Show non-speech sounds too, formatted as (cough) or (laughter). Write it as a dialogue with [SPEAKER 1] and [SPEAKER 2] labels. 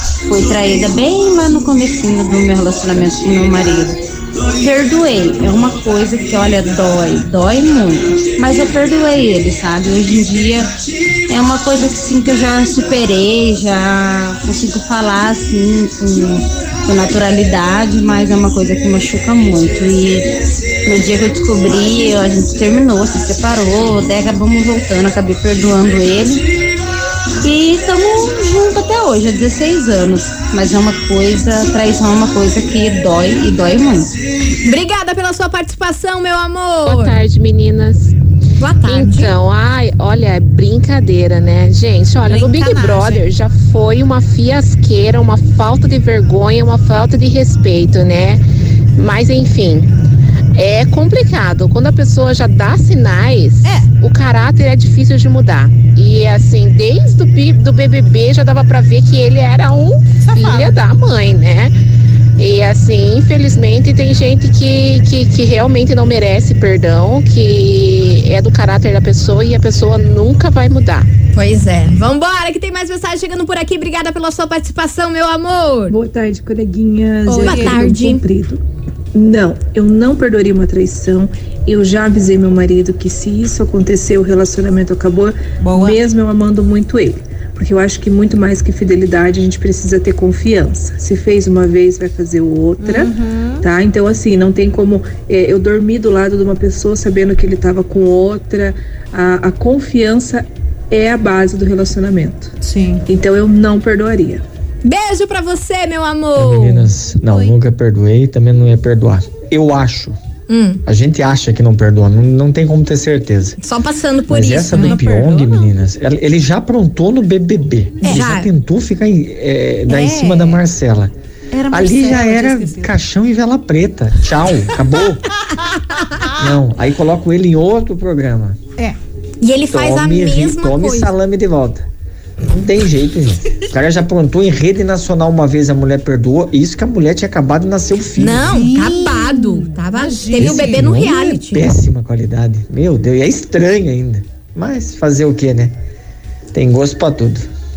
[SPEAKER 1] fui traída bem lá no comecinho do meu relacionamento com meu marido. Perdoei, é uma coisa que, olha, dói, dói muito. Mas eu perdoei ele, sabe? Hoje em dia é uma coisa que, assim, que eu já superei, já consigo falar assim com, com naturalidade, mas é uma coisa que machuca muito. E no dia que eu descobri, a gente terminou, se separou, daí acabamos voltando, acabei perdoando ele. E estamos juntos até hoje, há 16 anos. Mas é uma coisa, traição é uma coisa que dói e dói muito.
[SPEAKER 2] Obrigada pela sua participação, meu amor.
[SPEAKER 3] Boa tarde, meninas.
[SPEAKER 2] Boa tarde.
[SPEAKER 3] Então, ai, olha, é brincadeira, né? Gente, olha, no Big. Brother já foi uma fiasqueira, uma falta de vergonha, uma falta de respeito, né? Mas enfim, é complicado. Quando a pessoa já dá sinais,
[SPEAKER 4] É.
[SPEAKER 3] o caráter é difícil de mudar. E assim, desde o do BBB já dava pra ver que ele era um
[SPEAKER 4] Safado.
[SPEAKER 3] filho da mãe, né? E assim, infelizmente tem gente que, que, que realmente não merece perdão, que é do caráter da pessoa e a pessoa nunca vai mudar.
[SPEAKER 2] Pois é. Vambora, que tem mais mensagem chegando por aqui. Obrigada pela sua participação, meu amor.
[SPEAKER 5] Boa tarde, coleguinhas.
[SPEAKER 2] Boa tarde.
[SPEAKER 5] Comprido. Não, eu não perdoaria uma traição. Eu já avisei meu marido que se isso acontecer, o relacionamento acabou,
[SPEAKER 4] Boa.
[SPEAKER 5] mesmo eu amando muito ele. Porque eu acho que muito mais que fidelidade, a gente precisa ter confiança. Se fez uma vez, vai fazer outra, tá? Então, assim, não tem como é, eu dormir do lado de uma pessoa sabendo que ele estava com outra. A, a confiança é a base do relacionamento.
[SPEAKER 4] Sim.
[SPEAKER 5] Então, eu não perdoaria.
[SPEAKER 2] Beijo pra você, meu amor.
[SPEAKER 6] Meninas, não,
[SPEAKER 2] Oi.
[SPEAKER 6] nunca perdoei, também não ia perdoar. Eu acho.
[SPEAKER 2] Hum,
[SPEAKER 6] A gente acha que não perdoa, não, não tem como ter certeza.
[SPEAKER 2] só passando por
[SPEAKER 6] Mas
[SPEAKER 2] isso,
[SPEAKER 6] essa
[SPEAKER 2] né?
[SPEAKER 6] do Pyong,
[SPEAKER 4] perdoa, não.
[SPEAKER 6] meninas, ela- ele já aprontou no BBB.
[SPEAKER 2] É.
[SPEAKER 6] ele já,
[SPEAKER 2] Já.
[SPEAKER 6] tentou ficar em, é, dar em
[SPEAKER 4] É.
[SPEAKER 6] cima da Marcela.
[SPEAKER 4] Era
[SPEAKER 6] Ali já era caixão e vela preta. Tchau, acabou. (laughs) não, aí coloco ele em outro programa.
[SPEAKER 4] É.
[SPEAKER 2] E ele faz a
[SPEAKER 6] Tome
[SPEAKER 2] mesma
[SPEAKER 6] tome
[SPEAKER 2] coisa.
[SPEAKER 6] salame de volta. Não tem jeito, gente. (laughs) O cara já plantou em rede nacional uma vez, a mulher perdoou. Isso que a mulher tinha acabado de nascer o filho.
[SPEAKER 2] Não,
[SPEAKER 4] Sim.
[SPEAKER 2] acabado. Tava,
[SPEAKER 4] Imagina.
[SPEAKER 2] teve o
[SPEAKER 6] Esse
[SPEAKER 2] bebê no reality.
[SPEAKER 6] É péssima qualidade. Meu Deus, e é estranho ainda. Mas fazer o que, né? Tem gosto pra tudo.